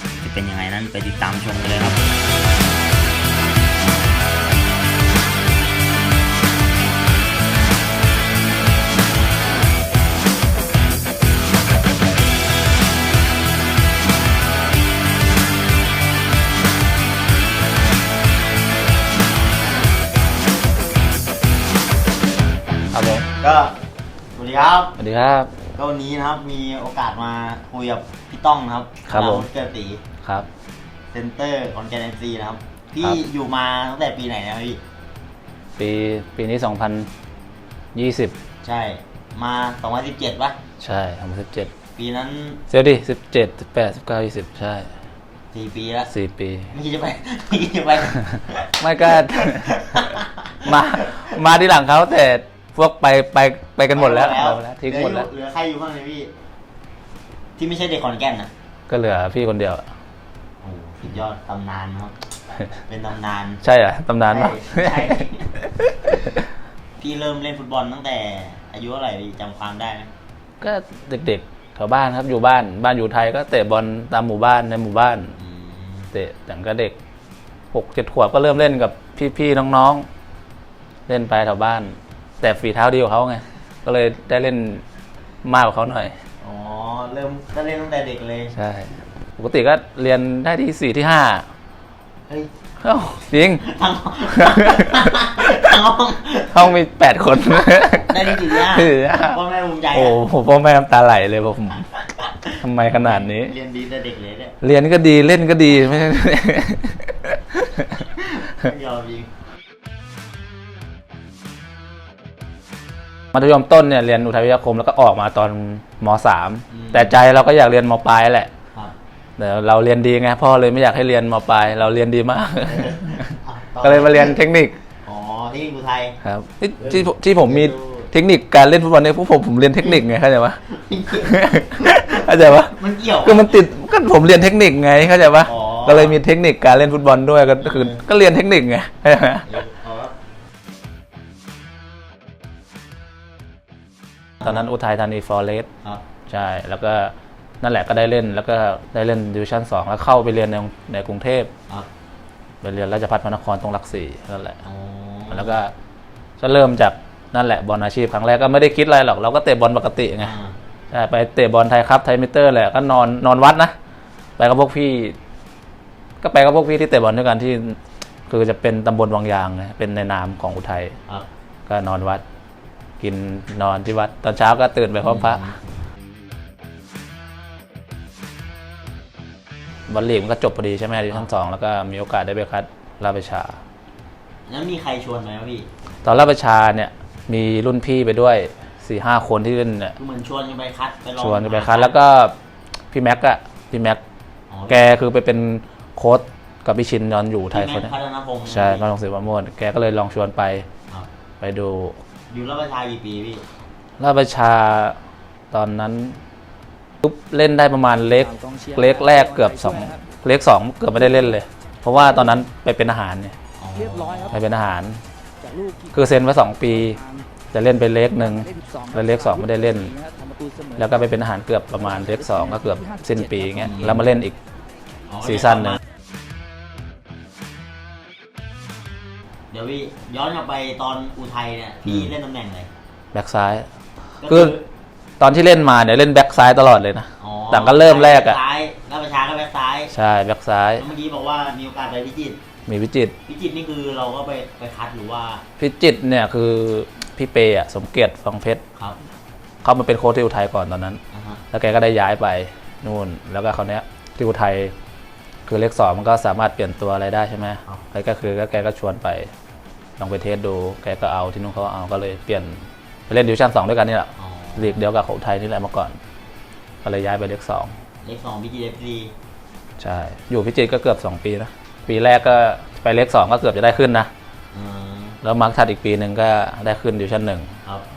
จะเป็นยังไงนั้นไปติดตามชมกันเลยครับ ครับ สวัสดีครับ ก็วันนี้นะครับมีโอกาสมาคุยกับพี่ต้องนะครับครับผมสาวุธเกอร์ตีครับ เซนเตอร์คอนแกนเอฟซีนะครับ พี่ครับ อยู่มาตั้งแต่ปีไหนนะครับพี่ ปีปีนี้ 2020 ใช่ มา 2017ป่ะ ใช่2017ปีนั้น เซลดิ17 18 19 20 ใช่ 4 ปีแล้ว4ปี ไม่คิดจะไป ไม่คิดจะไป ไม่ก็ มามาที่หลังเขาแต่ พวกไปไปไปกันหมดแล้วไปหมดแล้วทิ้งหมดแล้ว เหลือใครอยู่บ้างเนี่ยพี่ ที่ไม่ใช่เด็กขอนแก่นนะก็เหลือพี่คนเดียว โอ้โหสุดยอดตำนานนะครับ เป็นตำนาน ใช่เหรอตำนานปะใช่ใช่ พี่เริ่มเล่นฟุตบอลตั้งแต่ อายุเท่าไหร่พี่จำความได้ไหมก็เด็กๆแถวบ้านครับอยู่บ้าน บ้านอยู่ไทยก็เตะบอลตามหมู่บ้านในหมู่บ้าน อืมเตะอย่างก็เด็กหกเจ็ดขวบก็เริ่มเล่นกับพี่ๆน้องๆ เล่นไปแถวบ้าน แต่ฝีเท้าดีกว่าเขาไง ก็เลยได้เล่นมากกว่าเขาหน่อย อ๋อ เริ่มก็เล่นตั้งแต่เด็กเลย ใช่ ปกติก็เรียนได้ที่สี่ที่ห้าเฮ้ยเอ้าจริง ทั้งห้องทั้งห้องห้องมีแปดคน ได้ที่สี่ที่ห้าที่สี่ที่ห้าพ่อแม่ภูมิใจโอ้อะผมพ่อแม่น้ำตาไหลเลยผมทำไมขนาดนี้ เรียนดีแต่เด็กเลยเนี่ยเรียนก็ดีเล่นก็ดีไม่ใช่ ไม่ยอมยิง มัธยมต้นเนี่ยเรียนอุทัยวิทยาคมแล้วก็ออกมาตอนมสามแต่ใจเราก็อยากเรียนมปลายแหละครับแต่เราเรียนดีไงพ่อเลยไม่อยากให้เรียนมปลายเราเรียนดีมาก อะต่อก็เลยมาเรียนเทคนิคอ๋อที่อุทัย ครับที่ที่ที่ผมมีเทคนิคการเล่นฟุตบอลเนี่ยพวกผมผมเรียนเทคนิคไงเข้าใจปะ เข้าใจปะ มันเกี่ยว ก็มันติดก็ผมเรียนเทคนิคไงเข้าใจปะอ๋อ ก็เลยมีเทคนิคการเล่นฟุตบอลด้วยก็คือก็เรียนเทคนิคไงเข้าใจปะ ตอนนั้นอุทัยธานีฟอร์เรสครับ ใช่ แล้วก็นั่นแหละก็ได้เล่นแล้วก็ได้เล่นดิวิชั่นสองแล้วเข้าไปเรียนในในกรุงเทพครับไปเรียนราชภัฏพระนครตรงหลักสี่นั่นแหละ อ๋อแล้วก็จะเริ่มจากนั่นแหละบอลอาชีพครั้งแรกก็ไม่ได้คิดอะไรหรอกเราก็เตะบอลปกติไง อ่าใช่ไปเตะบอลไทยครับไทยมิเตอร์แหละก็นอนนอนวัดนะไปกับพวกพี่ ก็ไปกับพวกพี่ที่เตะบอลด้วยกันที่ คือจะเป็นตำบลวังยางไงเป็นในนามของอุทัยครับก็นอนวัด กินนอนที่วัด ตอนเช้าก็ตื่นไปพร้อมพระบอลลีกมันก็จบพอดีใช่ไหมดิวิชั่นสองแล้วก็มีโอกาสได้ไปคัดราชประชา แล้วมีใครชวนไหมครับพี่ ตอนราชประชาเนี่ยมีรุ่นพี่ไปด้วยสี่ห้าคนที่เล่นเนี่ยคือเหมือนชวนกันไปคัดไปลองชวนไปคัดแล้วก็พี่แม็กอะพี่แม็กอ๋อแกคือไปเป็นโค้ชกับพี่ชินนอนอยู่ไทยพี่คนแม่เนี้พัฒนพงศ์ใช่มาลงศิลปะม่วนแกก็เลยลองชวนไปครับไปดู อยู่รับประชากี่ปีพี่ราชประชาตอนนั้นปุ๊บเล่นได้ประมาณเล็กเล็กแรกเกือบสองเล็กสองเกือบไม่ได้เล่นเลย เพราะว่าตอนนั้นไปเป็นอาหารเนี่ยอ๋อเรียบร้อยครับไปเป็นอาหาร จากลูกที่คือเซ็นไว้สองปี จะเล่นไปเล็กหนึ่งได้12แล้วเล็กสองไม่ได้เล่น ทำประตูเสมอแล้วก็ไปเป็นอาหารเกือบประมาณเล็กสองก็เกือบสิ้นปีเงี้ยแล้วมาเล่นอีกอ๋อซีซั่นหนึ่ง เดี๋ยวพี่ย้อนกลับไปตอนอุทัยเนี่ยพี่เล่นตำแหน่งอะไรแบ็กซ้าย ก็คือตอนที่เล่นมาเนี่ยเล่นแบ็กซ้ายตลอดเลยนะ อ๋อแต่ก็เริ่มแรกอะ ซ้ายรับประชาก็แบ็คซ้ายใช่แบ็กซ้าย แล้วเมื่อกี้บอกว่ามีโอกาสไปพิจิตรมีพิจิตรพิจิตรนี่คือเราก็ไปไปคัดหรือว่าพิจิตรเนี่ยคือพี่เปย์อะสมเกียรติฟังเพชรครับเขามาเป็นโค้ชที่อุทัยก่อนตอนนั้น อ่าฮะแล้วแกก็ได้ย้ายไปนู่น แล้วก็เขาวเนี้ยที่อุทัย คือเลขสองมันก็สามารถเปลี่ยนตัวอะไรได้ใช่ไหมแล้วก็คือก็แกก็ชวนไปลองไปเทสดูแกก็เอาที่นู่นเขาเอาก็เลยเปลี่ยนไปเล่นดิวชั่นสองด้วยกันนี่แหละอ๋อลีกเดียวกับของอุทัยนี่แหละมาก่อนก็เลยย้ายไปเลขสองเลขสองพิจิตรเอฟซีใช่อยู่พิจิตรก็เกือบสองปีนะปีแรกก็ไปเลขสองก็เกือบจะได้ขึ้นนะอืมแล้วมาร์คถัดอีกปีหนึ่งก็ได้ขึ้นดิวชั่นหนึ่งครับ